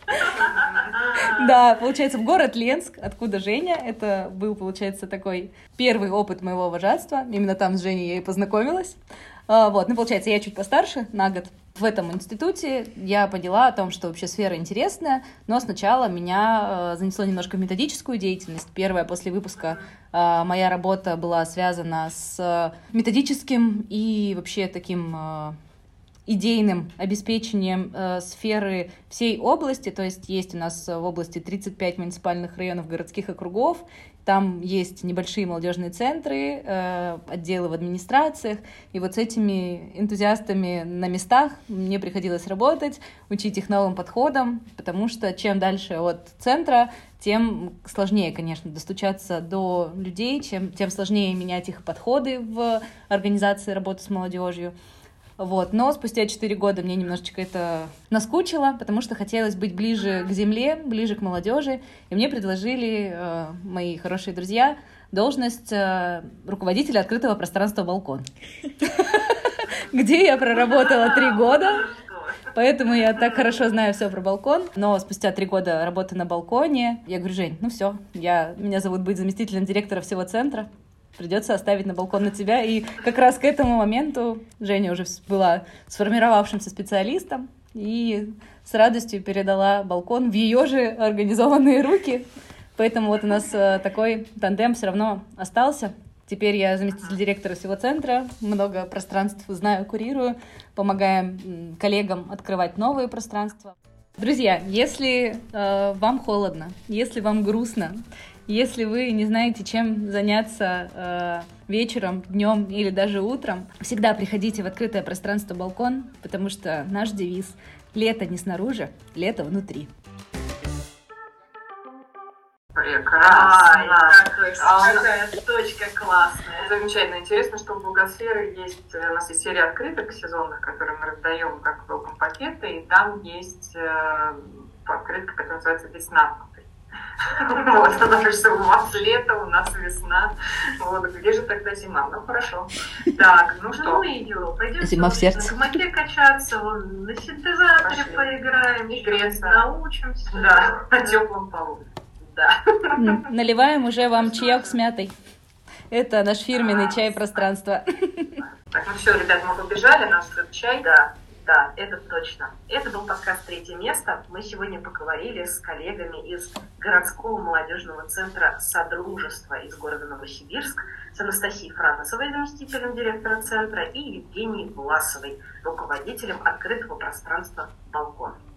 Да, получается, в город Ленск, откуда Женя. Это был, получается, такой первый опыт моего вожатства. Именно там с Женей я и познакомилась. Вот, ну, получается, я чуть постарше, на год. В этом институте я поняла о том, что вообще сфера интересная, но сначала меня э, занесло немножко в методическую деятельность. Первая после выпуска э, моя работа была связана с э, методическим и вообще таким э, идейным обеспечением э, сферы всей области, то есть есть у нас в области 35 муниципальных районов городских округов, там есть небольшие молодежные центры, э, отделы в администрациях, и вот с этими энтузиастами на местах мне приходилось работать, учить их новым подходам, потому что чем дальше от центра, тем сложнее, конечно, достучаться до людей, чем, тем сложнее менять их подходы в организации работы с молодежью. Вот. Но спустя 4 года мне немножечко это наскучило, потому что хотелось быть ближе к земле, ближе к молодежи. И мне предложили э, мои хорошие друзья должность э, руководителя открытого пространства «Балкон», где я проработала три года. Поэтому я так хорошо знаю все про балкон. Но спустя три года работы на балконе, я говорю, Жень, ну все, я, меня зовут быть заместителем директора всего центра. Придется оставить на балкон на тебя. И как раз к этому моменту Женя уже была сформировавшимся специалистом и с радостью передала балкон в ее же организованные руки. Поэтому вот у нас э, такой тандем все равно остался. Теперь я заместитель директора всего центра, много пространств знаю, курирую, помогаем коллегам открывать новые пространства. Друзья, если э, вам холодно, если вам грустно, Если вы не знаете, чем заняться э, вечером, днем или даже утром, всегда приходите в открытое пространство балкон, потому что наш девиз «Лето не снаружи, лето внутри». Прекрасно. А, какая точка классная. Замечательно. Интересно, что у Благосферы есть, э, у нас есть серия открыток сезонных, которые мы раздаем как welcome пакеты, и там есть э, открытка, которая называется «Весна внутри». Вот, потому что у вас лето, у нас весна. Вот, где же тогда зима? Ну, хорошо. Так, ну Ну, что? мы идем. Пойдем Зима в сердце. на гамаке качаться, вон, на синтезаторе Пошли. поиграем, И греться. научимся. Да, на теплом полу. Да. Наливаем уже вам чаек с мятой. Это наш фирменный чай пространства. Так, ну все, ребят, мы побежали, нас тут чай. Да, да, это точно. Это был подкаст «Третье место». Мы сегодня поговорили с коллегами из городского молодежного центра «Содружество» из города Новосибирск, с Анастасией Францевой, заместителем директора центра, и Евгенией Власовой, руководителем открытого пространства «Балкон».